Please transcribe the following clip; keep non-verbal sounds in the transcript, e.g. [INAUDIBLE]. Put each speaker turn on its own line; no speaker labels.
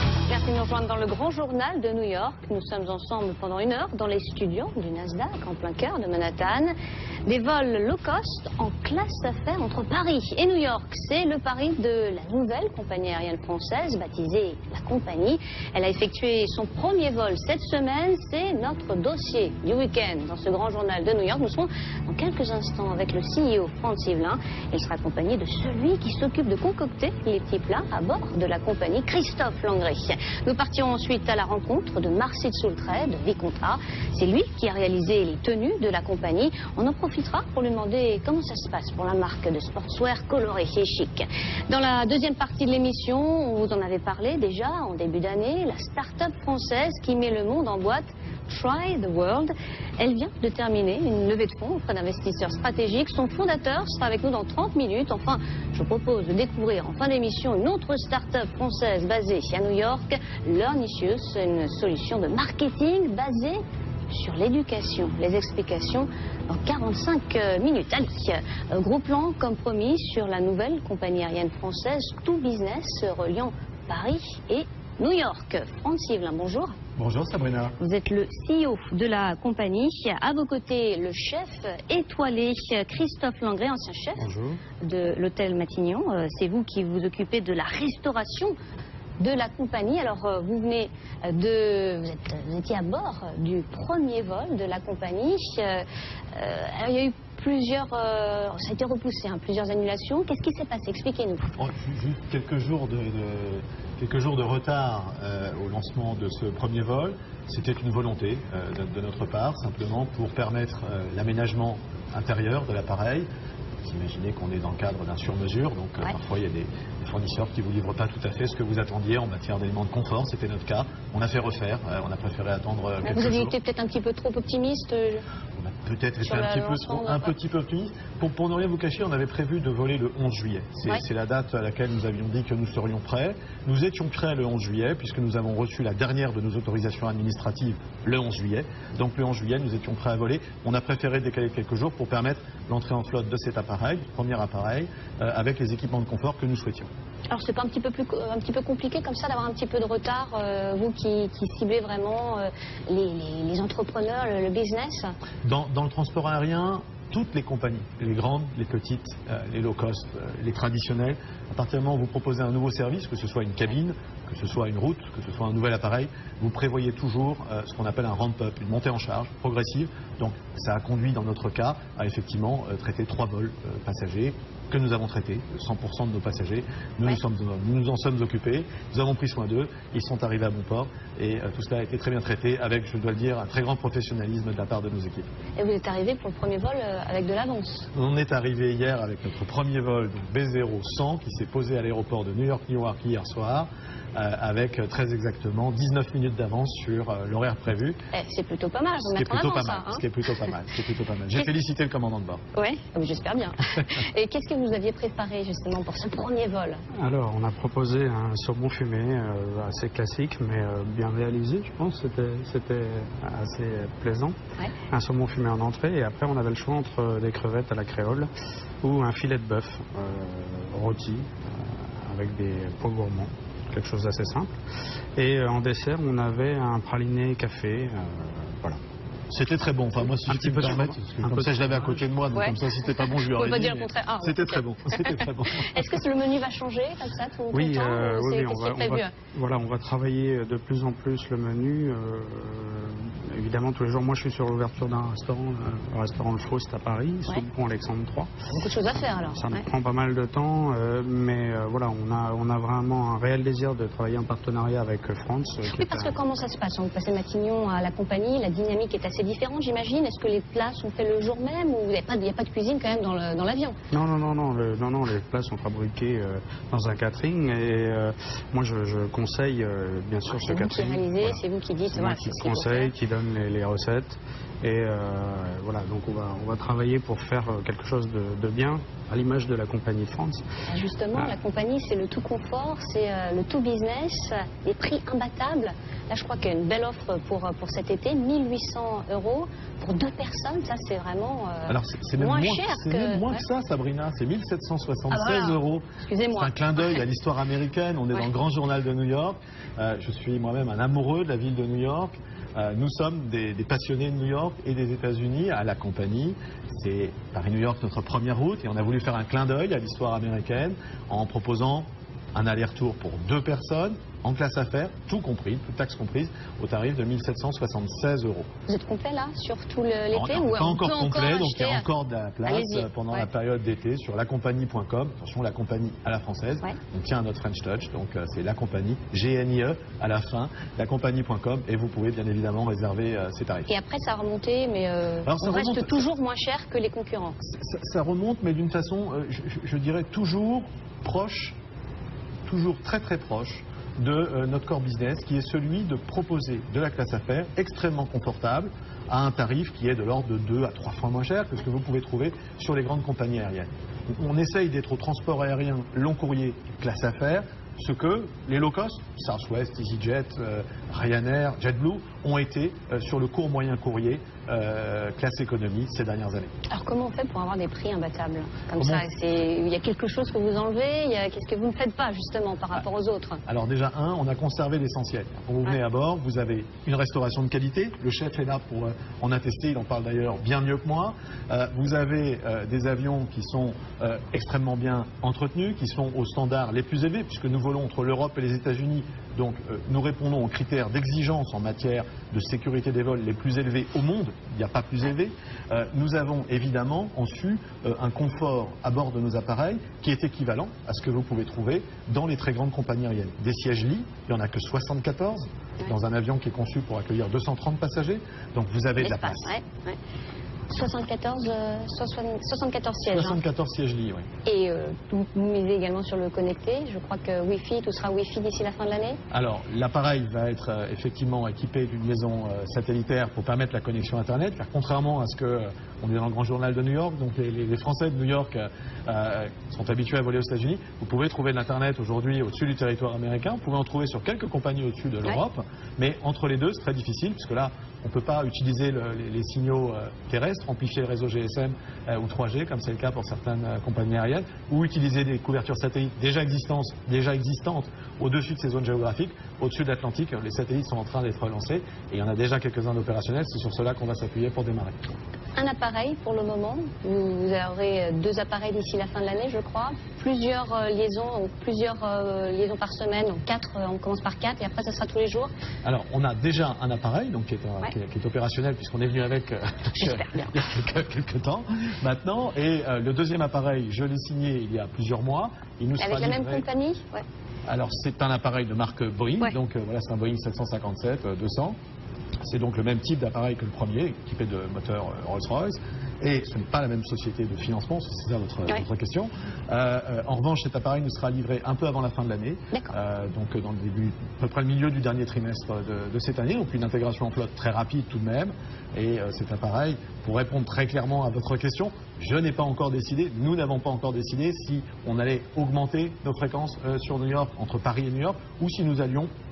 Nous dans le grand journal de New York. Nous sommes ensemble pendant une heure dans les studios du Nasdaq en plein cœur de Manhattan. Des vols low cost en classe affaires entre Paris et New York. C'est le pari de la nouvelle compagnie aérienne française baptisée la compagnie. Elle a effectué son premier vol cette semaine. C'est notre dossier du week-end dans ce grand journal de New York. Nous serons dans quelques instants avec le CEO Franz Yvelin. Il sera accompagné de celui qui s'occupe de concocter les petits plats à bord de la compagnie, Christophe Langré. Nous partirons ensuite à la rencontre de Marcel Soultray de Vicontra. C'est lui qui a réalisé les tenues de la compagnie. On en profitera pour lui demander comment ça se passe pour la marque de sportswear coloré et chic. Dans la deuxième partie de l'émission, on vous en avait parlé déjà en début d'année, la start-up française qui met le monde en boîte. Try the World. Elle vient de terminer une levée de fonds auprès d'investisseurs stratégiques. Son fondateur sera avec nous dans 30 minutes. Enfin, je propose de découvrir en fin d'émission une autre start-up française basée à New York, Learnitious, une solution de marketing basée sur l'éducation. Les explications dans 45 minutes. Allez, euh, gros plan comme promis sur la nouvelle compagnie aérienne française Tout Business reliant Paris et New York. Franck Yvelin, bonjour.
Bonjour Sabrina.
Vous êtes le CEO de la compagnie. À vos côtés, le chef étoilé Christophe Langré, ancien chef
Bonjour.
de l'hôtel Matignon. Euh, C'est vous qui vous occupez de la restauration de la compagnie. Alors, euh, vous venez de... Vous, êtes- vous étiez à bord du premier vol de la compagnie. Euh, alors, il y a eu plusieurs... euh, ça a été repoussé, hein, plusieurs annulations. Qu'est-ce qui s'est passé? Expliquez-nous.
Oh, juste quelques jours de, de- quelques jours de retard euh, au lancement de ce premier vol. C'était une volonté euh, de, de notre part, simplement pour permettre euh, l'aménagement intérieur de l'appareil. Vous imaginez qu'on est dans le cadre d'un sur-mesure, donc
Ouais.
parfois il y a des, des fournisseurs qui ne vous livrent pas tout à fait ce que vous attendiez en matière d'éléments de confort. C'était notre cas. On a fait refaire, on a préféré attendre quelques
Vous
jours.
été peut-être un petit peu trop optimiste.
On a peut-être été un petit, peu, trop- un petit peu optimiste. Pour, pour ne rien vous cacher, on avait prévu de voler le 11 juillet. C'est
Ouais.
la date à laquelle nous avions dit que nous serions prêts. Nous étions prêts le 11 juillet puisque nous avons reçu la dernière de nos autorisations administratives le 11 juillet. Donc le 11 juillet, nous étions prêts à voler. On a préféré décaler quelques jours pour permettre l'entrée en flotte de cet appareil, du premier appareil, euh, avec les équipements de confort que nous souhaitions.
Alors c'est pas un petit peu plus un petit peu compliqué comme ça d'avoir un petit peu de retard, euh, vous qui, qui ciblez vraiment euh, les, les- les entrepreneurs, le, le business?
Dans, dans le transport aérien, toutes les compagnies, les grandes, les petites, euh, les low cost, euh, les traditionnelles, à partir du moment où vous proposez un nouveau service, que ce soit une cabine, que ce soit une route, que ce soit un nouvel appareil, vous prévoyez toujours euh, ce qu'on appelle un ramp-up, une montée en charge progressive. Donc ça a conduit dans notre cas à effectivement traiter trois vols passagers que nous avons traités, 100% de nos passagers. Nous,
Ouais.
nous, sommes, nous nous en sommes occupés, nous avons pris soin d'eux, ils sont arrivés à bon port et euh, tout cela a été très bien traité avec, je dois le dire, un très grand professionnalisme de la part de nos équipes.
Et vous êtes arrivé pour le premier vol euh, avec de l'avance?
On est arrivé hier avec notre premier vol donc B0100 qui s'est posé à l'aéroport de New York Newark hier soir euh, avec très exactement 19 minutes d'avance sur l'horaire prévu.
Eh, c'est plutôt pas mal, vous
Ce qui, est
mettre en
plutôt pas mal,
ça. hein.
ce qui est plutôt pas mal. plutôt pas. J'ai félicité le commandant de bord.
Oui, j'espère bien. [LAUGHS] Et qu'est-ce que vous aviez préparé justement pour ce premier vol
Alors, on a proposé un saumon fumé euh, assez classique, mais euh, bien réalisé, je pense. C'était, assez plaisant.
Ouais.
Un saumon fumé en entrée, et après, on avait le choix entre euh, des crevettes à la créole ou un filet de bœuf rôti avec des pois gourmands. Quelque chose d'assez simple. Et en dessert, on avait un praliné café. euh, voilà.
C'était très bon. Enfin, moi, si
Un
je
petit
peux me permettre, parce que comme ça, je l'avais à côté de moi, donc
Ouais.
comme ça, si c'était pas bon, je lui aurais dit.
dire le
mais
contraire. Ah,
C'était très bon. [LAUGHS] C'était très bon.
Est-ce que le menu va changer comme ça tout, tout
Oui,
le temps
euh,
ou
oui, on va- voilà, on va travailler de plus en plus le menu. euh, évidemment, tous les jours, moi, je suis sur l'ouverture d'un restaurant, euh, le restaurant Le Faust à Paris, sous
Ouais.
le pont Alexandre III.
Beaucoup de choses à faire alors.
Ça
ouais.
prend pas mal de temps, euh, mais euh, voilà, on a, on a vraiment un réel désir de travailler en partenariat avec euh, France. euh,
Oui, parce que comment ça se passe? Vous passez Matignon à la compagnie, la dynamique est assez différente, j'imagine. Est-ce que les plats sont faits le jour même ou il n'y a, pas de- il y a pas de cuisine quand même dans l'avion?
Non, non, non, non, le- non, non, les plats sont fabriqués euh, dans un catering et euh, moi je, je conseille euh, bien sûr ce
C'est vous qui
catering.
réalisez,
Voilà.
c'est vous qui dites, voilà,
qui conseille, qui donne les, les recettes. Et euh, voilà, donc on va, on va travailler pour faire euh, quelque chose de, de bien, à l'image de la compagnie de France.
Justement,
Ah.
la compagnie, c'est le tout confort, c'est euh, le tout business, les prix imbattables. Là, je crois qu'il y a une belle offre pour, pour cet été, 1800 euros pour deux personnes. Ça, c'est vraiment euh,
Alors c'est
moins
moins,
cher
c'est
que-
même moins
ouais.
que ça, Sabrina. C'est 1776
Ah, voilà.
euros. C'est un clin d'œil à [LAUGHS] l'histoire américaine. On est
Ouais.
dans le grand journal de New York. Euh, je suis moi-même un amoureux de la ville de New York. Euh, nous sommes des, des passionnés de New York et des États-Unis à la compagnie. C'est Paris-New York notre première route et on a voulu faire un clin d'œil à l'histoire américaine en proposant un aller-retour pour deux personnes en classe affaires, tout compris, toute taxe comprise, au tarif de 1776 euros.
Vous êtes complet là sur tout l'été ou
pas
on
encore complet, donc il y a encore de la place euh, pendant
ouais.
la période d'été sur lacompagnie.com. Attention, la compagnie à la française.
Ouais.
On tient à notre French Touch, donc euh, c'est la compagnie, G-N-I-E à la fin, lacompagnie.com, et vous pouvez bien évidemment réserver euh, ces tarifs.
Et après, ça a remonté, mais euh,
Alors, ça
reste
remonte-
toujours moins cher que les concurrents.
Ça, ça remonte, mais d'une façon, euh, je, je- je dirais toujours proche, toujours très très proche de euh, notre core business, qui est celui de proposer de la classe affaires extrêmement confortable à un tarif qui est de l'ordre de 2 à 3 fois moins cher que ce que vous pouvez trouver sur les grandes compagnies aériennes. On essaye d'être au transport aérien long courrier classe affaires, ce que les low cost, Southwest, EasyJet, euh, Ryanair, JetBlue, ont été euh, sur le court moyen courrier euh, classe économie ces dernières années.
Alors comment on fait pour avoir des prix imbattables Comme
Comment-
ça, c'est- il y a quelque chose que vous enlevez, a qu'est-ce que vous ne faites pas justement par rapport aux autres?
Alors déjà, un, on a conservé l'essentiel. Quand vous venez à bord, vous avez une restauration de qualité. Le chef est là pour euh, en attester, il en parle d'ailleurs bien mieux que moi. Vous avez des avions qui sont extrêmement bien entretenus, qui sont aux standards les plus élevés, puisque nous volons entre l'Europe et les États-Unis. Donc nous répondons aux critères d'exigence en matière de sécurité des vols les plus élevés au monde. Il n'y a pas plus élevé. Euh, nous avons évidemment conçu euh, un confort à bord de nos appareils qui est équivalent à ce que vous pouvez trouver dans les très grandes compagnies aériennes. Des sièges lits, il n'y en a que 74
Ouais.
dans un avion qui est conçu pour accueillir 230 passagers. Donc vous avez de la place.
Ouais, ouais. 74, euh, 60 74 sièges. hein.
74 sièges lits, oui.
Et euh, vous, misez également sur le connecté. Je crois que Wi-Fi, tout sera Wi-Fi d'ici la fin de l'année.
Alors, l'appareil va être euh, effectivement équipé d'une liaison euh, satellitaire pour permettre la connexion Internet, car contrairement à ce que on est dans le grand journal de New York, donc les, Français de New York sont habitués à voler aux États-Unis, vous pouvez trouver de l'Internet aujourd'hui au-dessus du territoire américain, vous pouvez en trouver sur quelques compagnies au-dessus de l'Europe, mais entre les deux, c'est très difficile, puisque là, on ne peut pas utiliser le- les, les signaux euh, amplifier le réseau GSM euh, ou 3G, comme c'est le cas pour certaines euh, compagnies aériennes, ou utiliser des couvertures satellites déjà existantes, déjà existantes au-dessus de ces zones géographiques. Au-dessus de l'Atlantique, les satellites sont en train d'être lancés et il y en a déjà quelques-uns d'opérationnels. C'est sur cela qu'on va s'appuyer pour démarrer.
Un appareil pour le moment. Vous, vous aurez euh, deux appareils d'ici la fin de l'année, je crois. Plusieurs euh, liaisons, plusieurs euh, liaisons par semaine. Donc quatre, euh, on commence par quatre et après, ça sera tous les jours.
Alors, on a déjà un appareil donc, qui, est, un-
Ouais.
qui est- qui est opérationnel puisqu'on est venu avec [LAUGHS] [LAUGHS] il y a quelques, temps maintenant. Et le deuxième appareil, je l'ai signé il y a plusieurs mois. Il nous sera
Avec la même compagnie ouais.
Alors c'est un appareil de marque Boeing,
Ouais.
donc voilà c'est un Boeing 757 euh, 200. C'est donc le même type d'appareil que le premier, équipé de moteur euh, Rolls-Royce. Et ce n'est pas la même société de financement, si c'est ça votre,
Ouais.
votre question. Euh, euh, en revanche, cet appareil nous sera livré un peu avant la fin de l'année, euh, donc dans le début, à peu près le milieu du dernier trimestre de, de cette année, donc une intégration en flotte très rapide tout de même. Et euh, cet appareil, pour répondre très clairement à votre question, je n'ai pas encore décidé, nous n'avons pas encore décidé si on allait augmenter nos fréquences sur New York, entre Paris et New York, ou si nous allions